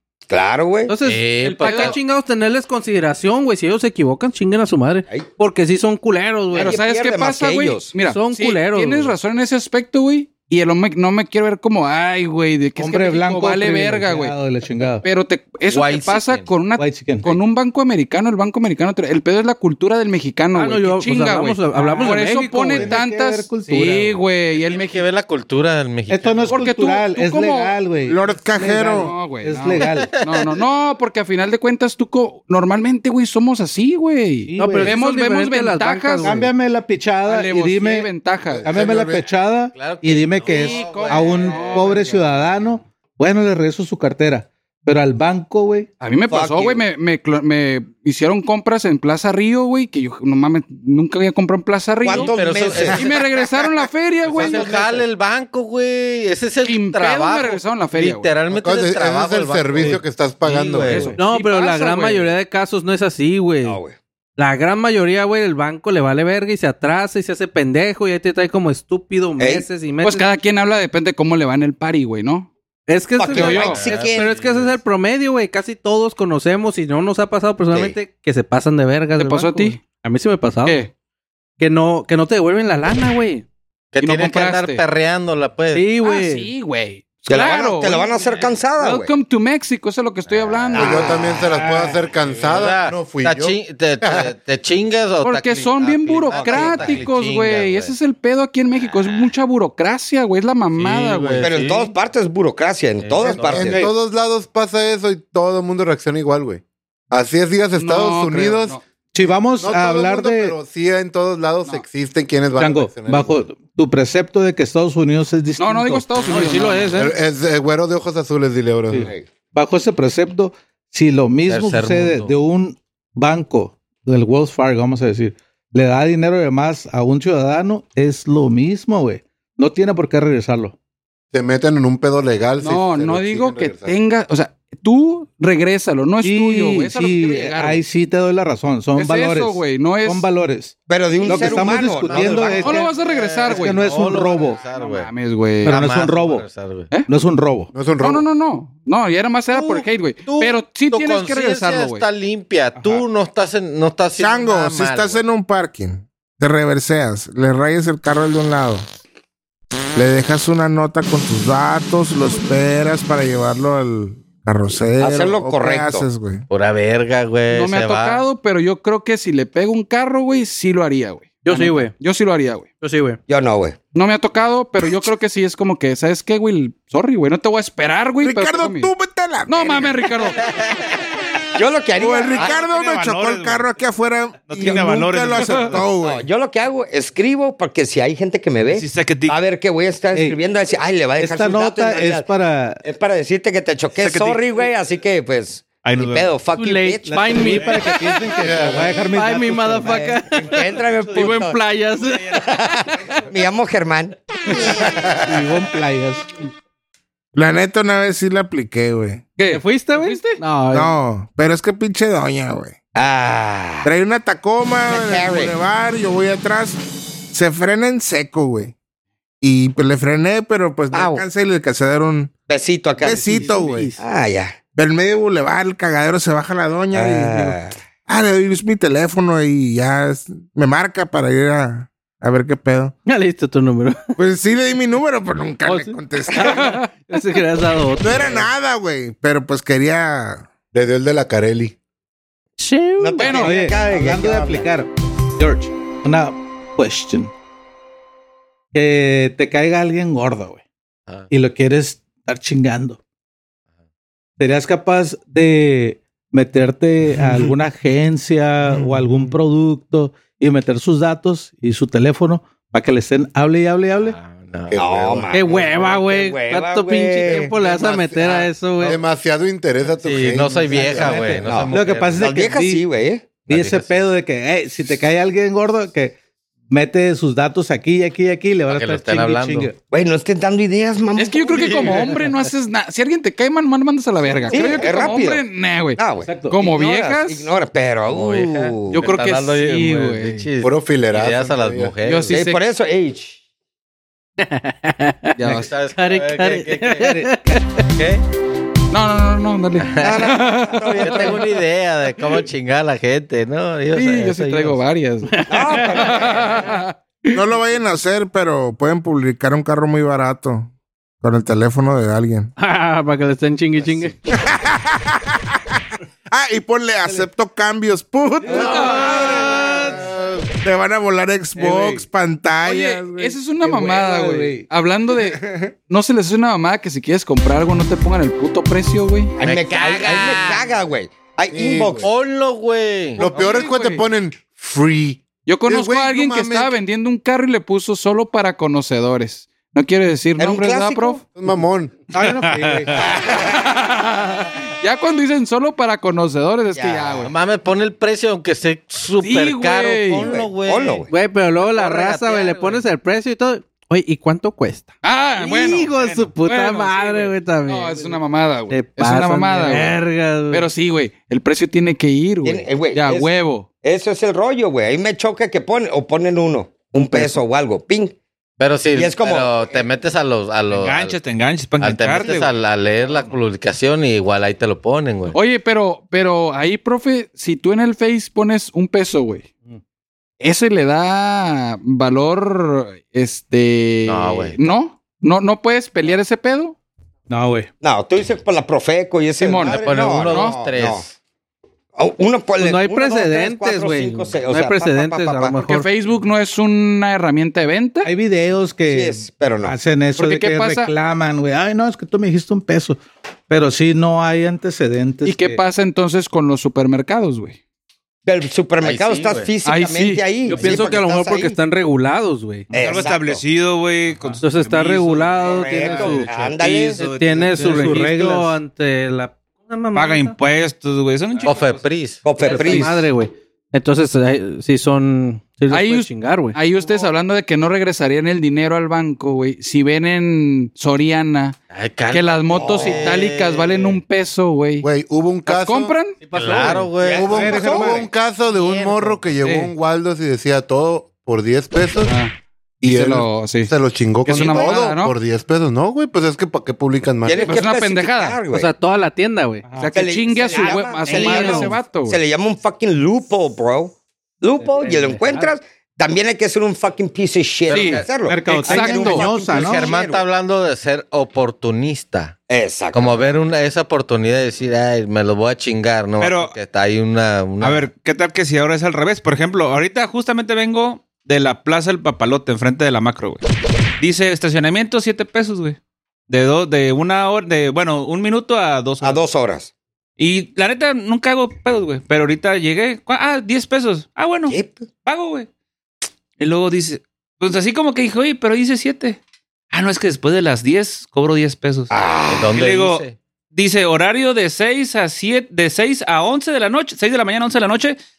claro, güey. Entonces, Sí, ¿para pero- qué chingados tenerles consideración, güey? Si ellos se equivocan, chinguen a su madre. Ay. Porque sí son culeros, güey. Pero Nadie ¿sabes qué pierde más pasa, que güey? ellos. Mira, Son sí, culeros, Tienes güey. razón en ese aspecto, güey. Y el hombre- no me quiero ver como, ay, güey, de que es que Hombre México blanco. vale verga, güey. privilegiado de la chingada. Pero te, eso White te pasa chicken. con una White chicken. con un banco americano, el banco americano, tra- el pedo es la cultura del mexicano, Ah, güey. no, yo- Qué pues chinga, hablamos- güey. hablamos Por de eso México, pone güey. Tiene que ver tantas. cultura, sí, güey. güey. Y el Tiene mexicano. que ver la cultura del mexicano. Esto no es Porque tú- cultural, tú es como- legal, güey. Lord Cajero. No, güey. Es no. legal. No, no, no, porque a final de cuentas tú co- normalmente, güey, somos así, güey. Sí, No, pero güey. sí vemos son vemos diferentes las ventajas, bancas, güey. Cámbiame la pichada y Alevosía y dime. ventajas. Cámbiame la Señor, ve. pichada Claro que y dime que Sí, es cómo a un no, pobre güey. ciudadano. Bueno, le regreso su cartera. Pero al banco, güey. A mí me Fuck pasó, you. güey, me, me clo- me hicieron compras en Plaza Río, güey, que yo no mames, nunca había comprado en Plaza Río. ¿Cuántos pero eso- meses? Y me regresaron la feria, Ese güey. es el jale, el banco, güey. Ese es el Sin pedo me trabajo. regresaron la feria, güey. Literalmente Ese es el es trabajo. el del banco, servicio güey. que estás pagando, Sí, güey. güey. No, Sí pero pasa, la gran güey. mayoría de casos no es así, güey. No, güey. La gran mayoría, güey, el banco le vale verga y se atrasa y se hace pendejo y ahí te trae como estúpido meses y meses. Pues cada quien habla, depende de cómo le va en el party, güey, ¿no? Es que, ese- Fuck you, yo. Mexican. pero es que ese es el promedio, güey. Casi todos conocemos y no nos ha pasado personalmente que se pasan de verga. ¿Te del pasó a banco, ti? güey. A mí sí me ha pasado. ¿Qué? Que no, que no te devuelven la lana, güey. Que Y no tienen que andar compraste. perreándola, pues. Sí, Ah, güey. sí, güey. Te, la van claro. a, te la van a hacer cansada, güey. Welcome to Mexico, eso es lo que estoy hablando. Pues yo güey. también se las puedo Ah, hacer O sea, cansada. No fui te, yo. chi- te- te- te chingas o Porque te acli- son bien acli- burocráticos, aclichingas, güey. Ese es el pedo aquí en México. Es mucha burocracia, güey. Es la mamada, Sí, güey. güey. Pero Sí. en todas partes burocracia, en En todas todas partes. En todos lados pasa eso y todo el mundo reacciona igual, güey. Así es, digas Estados No, Unidos. creo, Si vamos No todo a hablar mundo, de. Pero sí, en todos lados No. existen quienes van a Chango, reaccionar bajo tu precepto de que Estados Unidos no. es distinto. No, no digo Estados No, Unidos. sí lo no. es, igual. ¿eh? Es eh, güero de ojos azules, dile, bro. Sí. Bajo ese precepto, si lo mismo Tercer sucede mundo. de un banco, del Wells Fargo, vamos a decir, le da dinero de más a un ciudadano, es lo mismo, güey. No tiene por qué regresarlo. Se meten en un pedo legal. No, si se no lo digo exigen que regresar. tenga. O sea, tú regrésalo, no es Sí, tuyo, güey. Eso es lo que sí, quiero llegar, ahí güey. sí te doy la razón. Son Es valores. eso, güey. No es. Son valores. Pero de un Lo que ser estamos humano. discutiendo no, es- No lo vas a regresar, Es que güey. no es un lo robo. vas a regresar, No güey. mames, güey. Pero no es un Jamás lo robo. vas a regresar, güey. ¿Eh? No es un robo. No es un No, robo. no, no, no. No, y era más era Tú- por hate, güey. tú- Pero sí tu tienes que conciencia regresarlo, güey. está limpia. Tú no estás en, no estás haciendo nada Chango, si mal, estás güey. en un parking, te reverseas, le rayas el carro al de un lado, le dejas una nota con tus datos, lo esperas para llevarlo al carrocero. Hacer lo ¿o qué correcto. haces, güey? Pura verga, güey. No me se ha va. tocado, pero yo creo que si le pego un carro, güey, sí lo haría, güey. Yo La sí, neta. güey. Yo sí lo haría, güey. Yo sí, güey. Yo no, güey. No me ha tocado, pero yo creo que sí es como que, ¿sabes qué, güey? Sorry, güey, no te voy a esperar, güey. pero Ricardo, tengo mi- tú vete a la. No verga. mames, Ricardo. Yo lo que haría. O el Ricardo no tiene me chocó valores, el carro güey. aquí afuera No y tiene nunca valores, lo güey. aceptó, No, güey. yo lo que hago, escribo, porque si hay gente que me ve, Sí, sé que ti- a ver qué voy a estar Ey, escribiendo, a decir, ay, le va a dejar Esta sus datos, en nota es realidad. para. Es para decirte que te choqué, Saca- sorry, güey, así que, pues, Ahí ni nos vemos. pedo, fuck Too you, late. bitch. Bye Ni me. para que piensen que te voy a dejar mis Bye me, datos, motherfucker. Eh, Encuéntrame, Vivo en puto. playas. Me llamo Germán. pero Vivo en playas. La neta, una vez sí la apliqué, güey. ¿Te fuiste, güey? No, No, pero es que pinche doña, güey. Ah. Trae una Tacoma en el Harry. bulevar, yo voy atrás. Se frena en seco, güey. Y pues le frené, pero pues no Au. alcancé y le alcancé a dar un Besito acá. besito, güey. Ah, ya. Del medio bulevar, el cagadero se baja la doña y digo, Ah. ah, le doy mi teléfono y ya es- me marca para ir a, a ver qué pedo. ya le Este diste tu número. Pues sí le di mi número, pero nunca Oh, le sí. contesté. Ese que le has dado otro. No era nada, güey. Pero pues quería. Le dio el de la Carelli. No te Bueno, creas, Oye, acá de que- hablando de aplicar, George, una question. Que te caiga alguien gordo, güey, Ah. y lo quieres estar chingando. ¿Serías capaz de meterte a alguna agencia o algún producto y meter sus datos y su teléfono para que le estén hable y hable y hable? Ah, no. Qué No, hueva. mames, Qué hueva, güey. qué hueva, ¿Cuánto güey. pinche tiempo le vas a meter a eso, güey? Demasiado interés a tu Sí, gente. no soy vieja, güey. No. No, soy Lo que mujer. pasa es Las que viejas di- sí, güey. Y Las ese viejas sí. pedo de que, "Ey, si te cae alguien gordo, que mete sus datos aquí y aquí y aquí, le van a Para que lo estar estén chingue y hablando. chingue. Güey, no estén dando ideas, mamá. Es que yo creo que como hombre no haces nada. Si alguien te cae, man, man, mandas a la verga. Sí, creo yo que es como rápido. hombre, nah, güey. Ah, güey. Exacto. Como Ignoras, viejas. Ignora, pero. Como vieja. uh, Yo creo Están que dando, sí, güey. pinches Puro filerazo. Ideas a las todavía. mujeres. Yo sí Ey, sé- por eso, age. Ya Ya vas. sabes- Care, ¿Qué, care. qué, qué, qué? ¿Qué? No, no, no, no, dale. Yo tengo una idea de cómo chingar a la gente, ¿no? Yo Sí, sé, yo sí soy traigo yo. varias. güey. No lo vayan a hacer, pero pueden publicar un carro muy barato con el teléfono de alguien. Para que le estén chingue chingue. Ah, y ponle acepto cambios, puto. Te van a volar Xbox, Oye, pantallas, güey. esa es una Qué mamada, hueva, güey. güey. Hablando de. No se les hace una mamada que si quieres comprar algo no te pongan el puto precio, güey. Ay, me caga. Ay, me caga, güey. Hay Sí, inbox. Ponlo, güey. Lo peor es cuando te güey. ponen free. Yo conozco güey, a no alguien que mames. estaba vendiendo un carro y le puso solo para conocedores. No quiere decir ¿Era un nombres, ¿verdad, clásico? prof? Es mamón. Ay, no, sí, güey. Ya cuando dicen solo para conocedores es que Ya, ya, güey. No mames, pon el precio aunque esté súper Sí, caro. güey. Ponlo, güey. Ponlo, güey. Güey, pero luego la Te puedo raza, güey, regatear, le güey. pones el precio y todo. Oye, ¿y cuánto cuesta? Ah, bueno. Hijo de bueno, su puta bueno, sí, madre, güey, también. No, es una mamada, Te güey. Es una pasan de mamada, güey. vergas, güey. Pero sí, güey, el precio tiene que ir, güey. Tiene- eh, güey, Ya, es- huevo. Eso es el rollo, güey. Ahí me choca que ponen, o ponen uno, un Pues peso o algo, ping. Pero sí, Y es como- eh, pero te metes a los... A Te los enganchas, te enganchas para al- te engancharte, metes güey. al- a, leer la publicación y igual ahí te lo ponen, güey. Oye, pero, pero ahí, profe, si tú en el Face pones un peso, güey, Mm. ese le da valor, este... No, güey. ¿No? ¿No, no puedes pelear ese pedo? No, güey. No, tú dices por la Profeco y ese. Simón, madre, Te ponen no, uno, no, dos, tres. no. O Uno ponle- Pues no hay uno, dos, tres, precedentes, cuatro, güey. cinco, seis, o No sea, hay pa, pa, pa, precedentes, pa, a pa. lo Porque mejor. Facebook no es una herramienta de venta. Hay videos Sí que es, pero no. hacen eso Porque de ¿qué que pasa? reclaman, güey. Ay, no, es que tú me dijiste un peso. Pero sí, no hay antecedentes. ¿Y qué que- pasa entonces con los supermercados, güey? Del supermercado Ahí sí, estás güey. físicamente Ahí ahí. sí. Yo pienso que a lo mejor porque están regulados, güey. Es Algo establecido, güey. con sus Entonces está permisos, regulado, tiene Correcto, su, güey. ándale. permisos, tiene su sus registro reglas. ante la... una mamada. Paga impuestos, güey. Ah. Son un chingo. Ofepris. Cofepris. Madre, güey. Entonces, eh, sí son... Sí los Ahí puedes us- chingar, güey. Ahí ustedes hablando de que no regresarían el dinero al banco, güey. Si ven en Soriana Ay, que cal- las motos No. itálicas valen un peso, güey. Güey, hubo un ¿Las caso. compran? Claro, güey. Hubo, un, ¿Qué pasó, hubo güey? un caso de un morro que llevó Sí. un Waldos y decía todo por 10 pesos. Ah, y se él lo- sí. se lo chingó Que es con una todo mamada, ¿no? por 10 pesos. No, güey, pues es que ¿para qué publican más? Tienes Pues que es una especificar, pendejada. güey. O sea, toda la tienda, güey. O sea, que Se le- chingue a se su, le hue- llama- a su se le madre llama- ese vato, se güey. le llama un fucking loophole, bro. Loophole, y lo encuentras, También hay que ser un fucking piece of shit. Sí, para hacerlo. mercadotecnia Hay que ser un engañosa, fucking ¿no? piece of Germán shit, está hablando de ser oportunista. güey. Exacto. Como ver una, esa oportunidad y decir, ay, me lo voy a chingar, ¿no? Pero- Porque está ahí una, una- A ver, ¿qué tal que si ahora es al revés? Por ejemplo, ahorita justamente vengo de la Plaza El Papalote, enfrente de la macro, güey. Dice estacionamiento, 7 pesos, güey. De dos, de una hora, de, bueno, un minuto a dos A horas. dos horas. Y la neta, nunca hago pedos, güey. Pero ahorita llegué, ¿cu- ah, 10 pesos. Ah, bueno, ¿Qué? pago, güey. Y luego dice, pues así como que dijo, oye, pero dice 7. Ah, no, es que después de las 10 cobro 10 pesos. Ah, ¿Dónde y le digo, dice? Dice horario de 6 a 7, de 6 a 11 de la noche, 6 de la mañana, 11 de la noche,